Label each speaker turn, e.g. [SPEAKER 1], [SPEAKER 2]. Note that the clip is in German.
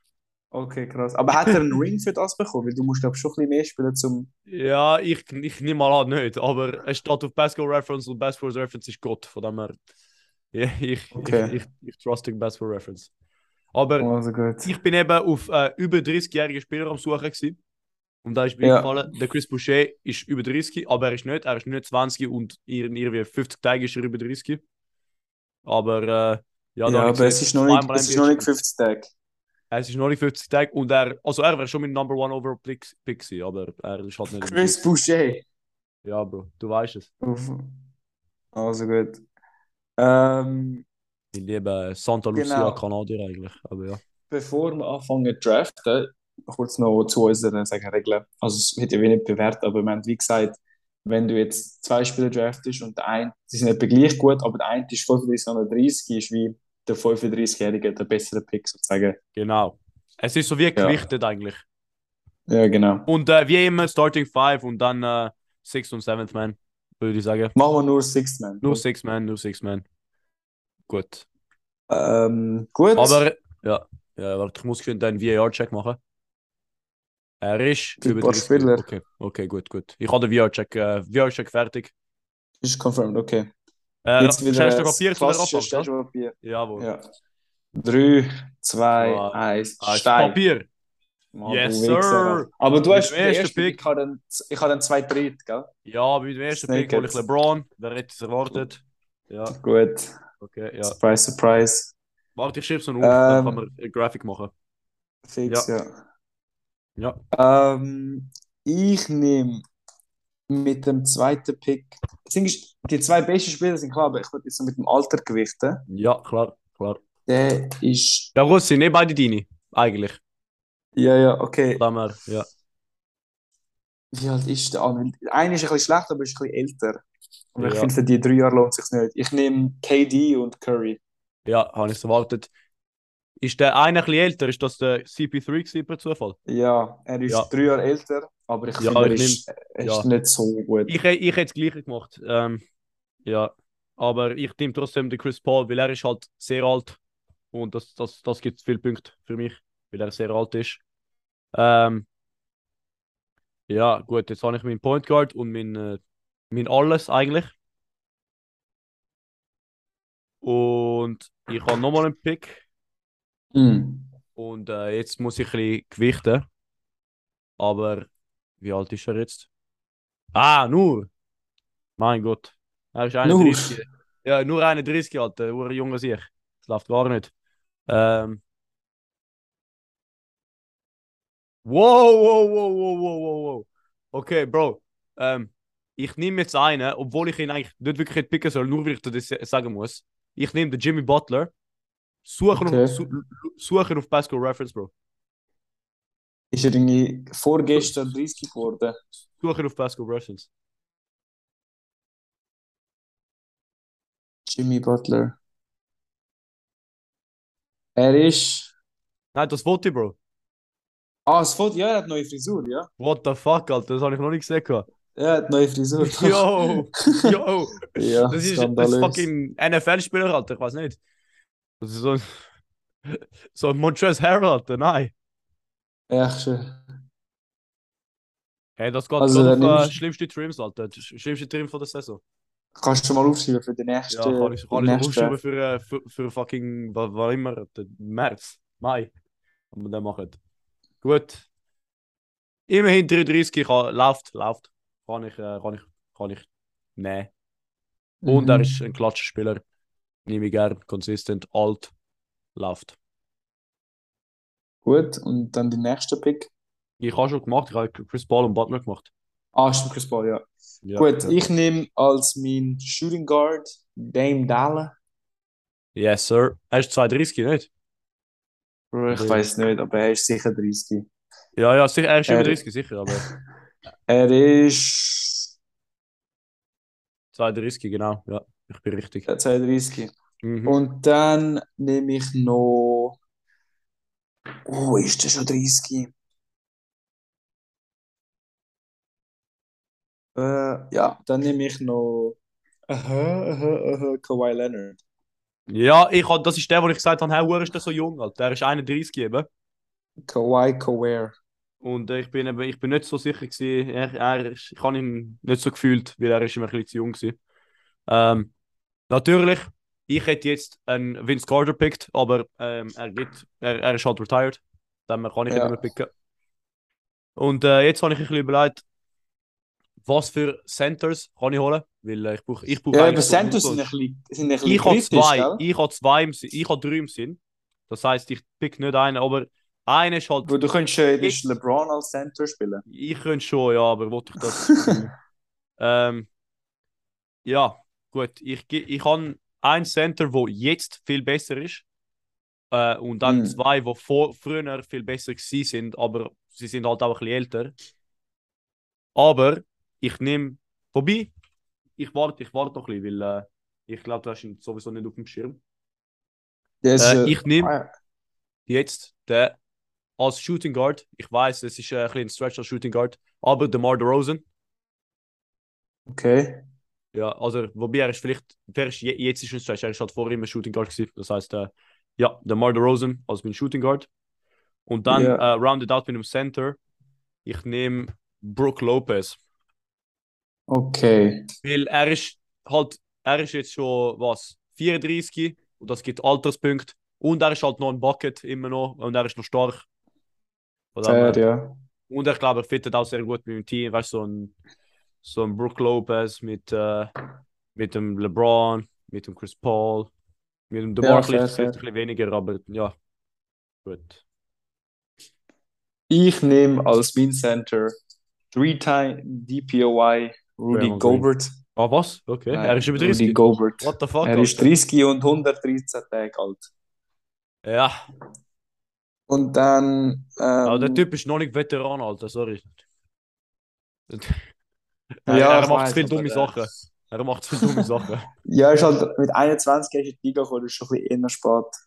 [SPEAKER 1] Okay, krass. Aber hat er einen Ring für das bekommen? Weil du musst, glaube ich, schon ein bisschen mehr spielen zum.
[SPEAKER 2] Ja, ich, ich nehme mal an, nicht, aber es steht auf Basketball Reference und Basketball Reference ist Gott, von dem her. Ja, ich,
[SPEAKER 1] Okay.
[SPEAKER 2] ich, ich, ich truste Basketball Reference. Aber
[SPEAKER 1] Also gut.
[SPEAKER 2] ich bin eben auf äh, über 30-jährige Spieler am Suchen gewesen. Und da ist mir
[SPEAKER 1] Ja.
[SPEAKER 2] gefallen, der Chris Boucher ist über 30, aber er ist nicht, er ist nicht 20 und in irgendwie 50 Tagen ist er über 30. Aber äh, ja,
[SPEAKER 1] Ja,
[SPEAKER 2] da habe ich
[SPEAKER 1] aber es
[SPEAKER 2] gesehen,
[SPEAKER 1] ist noch nicht,
[SPEAKER 2] zweimal
[SPEAKER 1] es ist
[SPEAKER 2] NBA
[SPEAKER 1] noch nicht
[SPEAKER 2] Champ.
[SPEAKER 1] 50 Tage.
[SPEAKER 2] Es ist noch nicht 50 Tage und er, also er wäre schon mein Number One Overall Pick Pick gewesen, aber er ist halt nicht. im
[SPEAKER 1] Chris Boucher.
[SPEAKER 2] Team. Ja, Bro, du weißt es.
[SPEAKER 1] Uff. Also gut. Ähm,
[SPEAKER 2] Ich liebe Santa Lucia,
[SPEAKER 1] Genau.
[SPEAKER 2] Kanadier eigentlich. Aber ja.
[SPEAKER 1] bevor wir anfangen zu draften, kurz noch zu unseren sagen, Regeln. Also, es wird ja wenig bewährt, aber wir haben wie gesagt, wenn du jetzt zwei Spieler draftest und der eine, sie sind etwa gleich gut, aber der eine ist 35 und der 30 ist wie der 35-Jährige, der bessere Pick sozusagen.
[SPEAKER 2] Genau. Es ist so wie gewichtet eigentlich.
[SPEAKER 1] Ja, genau.
[SPEAKER 2] Und äh, wie immer Starting Five und dann äh, Sixth und Seventh Man, würde ich sagen.
[SPEAKER 1] Machen wir nur Sixth Man.
[SPEAKER 2] Nur Six Man, nur Six Man. Gut.
[SPEAKER 1] Ähm, gut.
[SPEAKER 2] Aber ja, ja warte, ich muss schon einen VAR-Check machen. Er ist
[SPEAKER 1] Für ein paar
[SPEAKER 2] 30.
[SPEAKER 1] Spieler.
[SPEAKER 2] Okay, okay, gut, gut. Ich habe den VR-Check äh, VR-Check fertig.
[SPEAKER 1] Ist confirmed, okay.
[SPEAKER 2] Äh,
[SPEAKER 1] Jetzt wieder
[SPEAKER 2] Stellst du
[SPEAKER 1] das
[SPEAKER 2] Papier zu der
[SPEAKER 1] klassische
[SPEAKER 2] Abfahrt? ja?
[SPEAKER 1] Stecherpapier.
[SPEAKER 2] Jawohl.
[SPEAKER 1] Ja. 3, 2,
[SPEAKER 2] Zwei,
[SPEAKER 1] 1,
[SPEAKER 2] Ah, ist
[SPEAKER 1] Stein.
[SPEAKER 2] Papier.
[SPEAKER 1] Mann,
[SPEAKER 2] Yes,
[SPEAKER 1] du Wichser.
[SPEAKER 2] sir.
[SPEAKER 1] Aber du
[SPEAKER 2] Mit
[SPEAKER 1] hast
[SPEAKER 2] dem
[SPEAKER 1] den
[SPEAKER 2] ersten
[SPEAKER 1] ersten Pick.
[SPEAKER 2] Pick.
[SPEAKER 1] Ich habe dann, ich habe dann zwei Dritte, gell?
[SPEAKER 2] Ja, bei dem ersten Pick hole ich
[SPEAKER 1] Snickers.
[SPEAKER 2] LeBron. Wer hätte es erwartet? Ja,
[SPEAKER 1] Gut.
[SPEAKER 2] okay, ja.
[SPEAKER 1] Surprise, surprise.
[SPEAKER 2] Warte, ich schreibe es noch auf,
[SPEAKER 1] Ähm.
[SPEAKER 2] dann kann man eine Grafik machen.
[SPEAKER 1] Fix, ja.
[SPEAKER 2] Ja.
[SPEAKER 1] Ähm, ich nehme mit dem zweiten Pick. Das Ding ist, die zwei besten Spieler sind klar, aber ich würde jetzt noch mit dem Alter gewichten.
[SPEAKER 2] Ja, klar, klar.
[SPEAKER 1] Der ist.
[SPEAKER 2] Ja, gut, sind nicht beide deine, eigentlich.
[SPEAKER 1] Ja, ja, okay.
[SPEAKER 2] Von dem her, ja.
[SPEAKER 1] Wie alt ist der andere? Der eine ist ein bisschen schlecht, aber ist ein bisschen älter. Aber ich
[SPEAKER 2] Ja.
[SPEAKER 1] finde, für die drei Jahre lohnt es sich nicht. Ich nehme KD und Curry.
[SPEAKER 2] Ja, habe ich erwartet. Ist der eine ein bisschen älter? Ist das der CP3 gewesen, per Zufall?
[SPEAKER 1] Ja, er ist
[SPEAKER 2] Ja.
[SPEAKER 1] drei Jahre älter, aber ich
[SPEAKER 2] Ja,
[SPEAKER 1] finde, er
[SPEAKER 2] ich
[SPEAKER 1] ist, er
[SPEAKER 2] ja.
[SPEAKER 1] ist nicht so gut.
[SPEAKER 2] Ich, hä- ich hätte das Gleiche gemacht. Ähm, ja, Aber ich nehme trotzdem den Chris Paul, weil er ist halt sehr alt. Und das, das, das gibt viele Punkte für mich, weil er sehr alt ist. Ähm, ja, gut, jetzt habe ich meinen Point Guard und mein, äh, mein Alles eigentlich. Und ich habe nochmal einen Pick.
[SPEAKER 1] Mhm.
[SPEAKER 2] Und äh, jetzt muss ich ein bisschen gewichten. Aber wie alt ist er jetzt? Ah, nur! Mein Gott. Er ist 31. Ja, nur 31, Alter. Nur ein junger Sieg. Das läuft gar nicht. Ähm. Wow, wow, wow, wow, wow, wow, wow. Okay, Bro. Ähm, ich nehme jetzt einen, obwohl ich ihn eigentlich nicht wirklich hätte picken soll, nur weil ich dir das sagen muss. Ich nehme den Jimmy Butler. Suche
[SPEAKER 1] Okay.
[SPEAKER 2] auf, su suche auf Pascal Reference, Bro.
[SPEAKER 1] Ist er irgendwie vorgestern 30 geworden?
[SPEAKER 2] Suche auf Pascal Reference.
[SPEAKER 1] Jimmy Butler. Er ist.
[SPEAKER 2] Nein, das wollte ich, Bro.
[SPEAKER 1] Ah, es Foto, ja, er hat neue Frisur, ja.
[SPEAKER 2] What the fuck, Alter, das habe ich noch nicht gesehen. gehabt.
[SPEAKER 1] Er hat neue Frisur.
[SPEAKER 2] Yo, yo,
[SPEAKER 1] ja,
[SPEAKER 2] das ist ein
[SPEAKER 1] skandalös.
[SPEAKER 2] fucking NFL-Spieler, Alter, ich weiß nicht. Das ist so ein, so ein Montrezl Harrell, Alter, nein.
[SPEAKER 1] Echt äh, schön.
[SPEAKER 2] Hey, das geht
[SPEAKER 1] Also,
[SPEAKER 2] gerade
[SPEAKER 1] dann
[SPEAKER 2] auf äh,
[SPEAKER 1] nimmst-
[SPEAKER 2] schlimmste Trims, Alter, Sch- schlimmste Trim von der Saison.
[SPEAKER 1] Kannst du schon mal aufschreiben für den nächsten.
[SPEAKER 2] Ja, kann ich, kann ich noch
[SPEAKER 1] nächsten-
[SPEAKER 2] aufschreiben für, äh, für, für fucking, was war immer, Alter, März, Mai, wenn wir den machen. Gut. Immerhin 33, kann, läuft, läuft. Kann ich, äh, kann ich, kann ich, nein. Und er
[SPEAKER 1] Mhm.
[SPEAKER 2] ist ein Klatschspieler. Nehme ich gern, konsistent, alt, läuft.
[SPEAKER 1] Gut, und dann den nächsten Pick.
[SPEAKER 2] Ich habe schon gemacht, ich habe Chris Paul und Butler gemacht.
[SPEAKER 1] Ah, stimmt, Chris Paul, ja.
[SPEAKER 2] Ja,
[SPEAKER 1] Gut,
[SPEAKER 2] ja.
[SPEAKER 1] ich nehme als mein Shooting Guard Dame Dalla.
[SPEAKER 2] Yes, sir. Er ist 32, nicht?
[SPEAKER 1] Bro, ich
[SPEAKER 2] Dame.
[SPEAKER 1] weiß nicht, aber er ist sicher 30.
[SPEAKER 2] Ja, ja, sicher, er ist über
[SPEAKER 1] Er-
[SPEAKER 2] 30, sicher, aber
[SPEAKER 1] Er ist
[SPEAKER 2] 32, genau. Ja, ich bin richtig.
[SPEAKER 1] ja, 32.
[SPEAKER 2] Mhm.
[SPEAKER 1] Und dann nehme ich noch. Oh, ist der schon 30? Äh, ja, dann nehme ich noch. Aha, aha, aha, Kawhi Leonard.
[SPEAKER 2] Ja, ich hab, das ist der, wo ich gesagt habe, hey, woher ist der so jung, Alter? Er ist 31 eben.
[SPEAKER 1] Kawhi Kawhi.
[SPEAKER 2] Und äh, ich bin, eben, ich bin nicht so sicher gewesen. Er, er ist, ich habe ihn nicht so gefühlt, weil er ist immer ein bisschen zu jung gewesen. Ähm, natürlich, ich hätte jetzt einen Vince Carter gepickt, aber ähm, er, geht, er, er ist halt retired. Dann kann ich ihn
[SPEAKER 1] Ja.
[SPEAKER 2] nicht mehr picken. Und äh, jetzt habe ich ein bisschen überlegt, was für Centers kann ich holen, weil äh, ich brauche ich brauche
[SPEAKER 1] Ja,
[SPEAKER 2] eigentlich
[SPEAKER 1] aber
[SPEAKER 2] so-
[SPEAKER 1] Santos
[SPEAKER 2] so-
[SPEAKER 1] sind ein bisschen, sind ein bisschen
[SPEAKER 2] ich habe
[SPEAKER 1] kritisch,
[SPEAKER 2] zwei,
[SPEAKER 1] gell?
[SPEAKER 2] ich habe zwei im Sinn, ich habe drei im Sinn. Das heißt, ich pick nicht einen, aber einer ist halt
[SPEAKER 1] Bro, du könntest äh,
[SPEAKER 2] Jetzt-
[SPEAKER 1] das LeBron als Center spielen.
[SPEAKER 2] Ich könnte schon, ja, aber wollte ich das. ähm, ja, gut. Ich, ge- ich habe ein Center, wo jetzt viel besser ist. Äh, und dann
[SPEAKER 1] Mm.
[SPEAKER 2] zwei, wo vor, früher viel besser gewesen sind, aber sie sind halt auch ein bisschen älter. Aber ich nehme. Wobei, ich warte, ich warte noch ein bisschen, weil äh, ich glaube, du hast ihn sowieso nicht auf dem Schirm.
[SPEAKER 1] Yes,
[SPEAKER 2] Äh, ich nehme
[SPEAKER 1] Ah,
[SPEAKER 2] jetzt den als Shooting Guard. Ich weiß, es ist äh, ein bisschen ein Stretch als Shooting Guard, aber DeMar DeRozan.
[SPEAKER 1] Okay.
[SPEAKER 2] Ja, also, wobei er ist vielleicht, wer ist je, jetzt ist ein Stretch, er ist halt vorher immer Shooting Guard gewesen. Das heißt, äh, ja, der Mar Rosen als mein Shooting Guard. Und dann
[SPEAKER 1] Ja.
[SPEAKER 2] äh, rounded out mit dem Center. Ich nehme Brook Lopez.
[SPEAKER 1] Okay.
[SPEAKER 2] Weil er ist halt, er ist jetzt schon, was, 34 und das gibt Alterspunkt. Und er ist halt noch ein Bucket immer noch und er ist noch stark. Von dem her-
[SPEAKER 1] Fair, ja.
[SPEAKER 2] Und ich glaube, er fittet auch sehr gut mit dem Team. Weißt du, so ein, so ein Brook Lopez mit, äh, mit dem LeBron, mit dem Chris Paul, mit dem DeMar
[SPEAKER 1] Ja,
[SPEAKER 2] vielleicht,
[SPEAKER 1] fair, fair.
[SPEAKER 2] vielleicht ein bisschen weniger, aber ja. Gut.
[SPEAKER 1] Ich nehme als mein Center Three-Time DPOY Rudy
[SPEAKER 2] Draymond Green.
[SPEAKER 1] Gobert.
[SPEAKER 2] Ah, was? Okay.
[SPEAKER 1] Nein,
[SPEAKER 2] er ist über
[SPEAKER 1] Rudy
[SPEAKER 2] 30.
[SPEAKER 1] Gobert.
[SPEAKER 2] What the fuck?
[SPEAKER 1] Er ist
[SPEAKER 2] Alter?
[SPEAKER 1] 30 und 113 Tage alt.
[SPEAKER 2] Ja,
[SPEAKER 1] Und dann. Ähm,
[SPEAKER 2] aber der Typ ist noch nicht Veteran, Alter, sorry.
[SPEAKER 1] ja,
[SPEAKER 2] er- er
[SPEAKER 1] ich
[SPEAKER 2] macht
[SPEAKER 1] weiß,
[SPEAKER 2] viel
[SPEAKER 1] aber,
[SPEAKER 2] dumme
[SPEAKER 1] äh,
[SPEAKER 2] Sachen. Er macht so dumme Sachen.
[SPEAKER 1] Ja, ist halt mit 21 ist in die Liga gekommen, ist schon ein bisschen eher spät.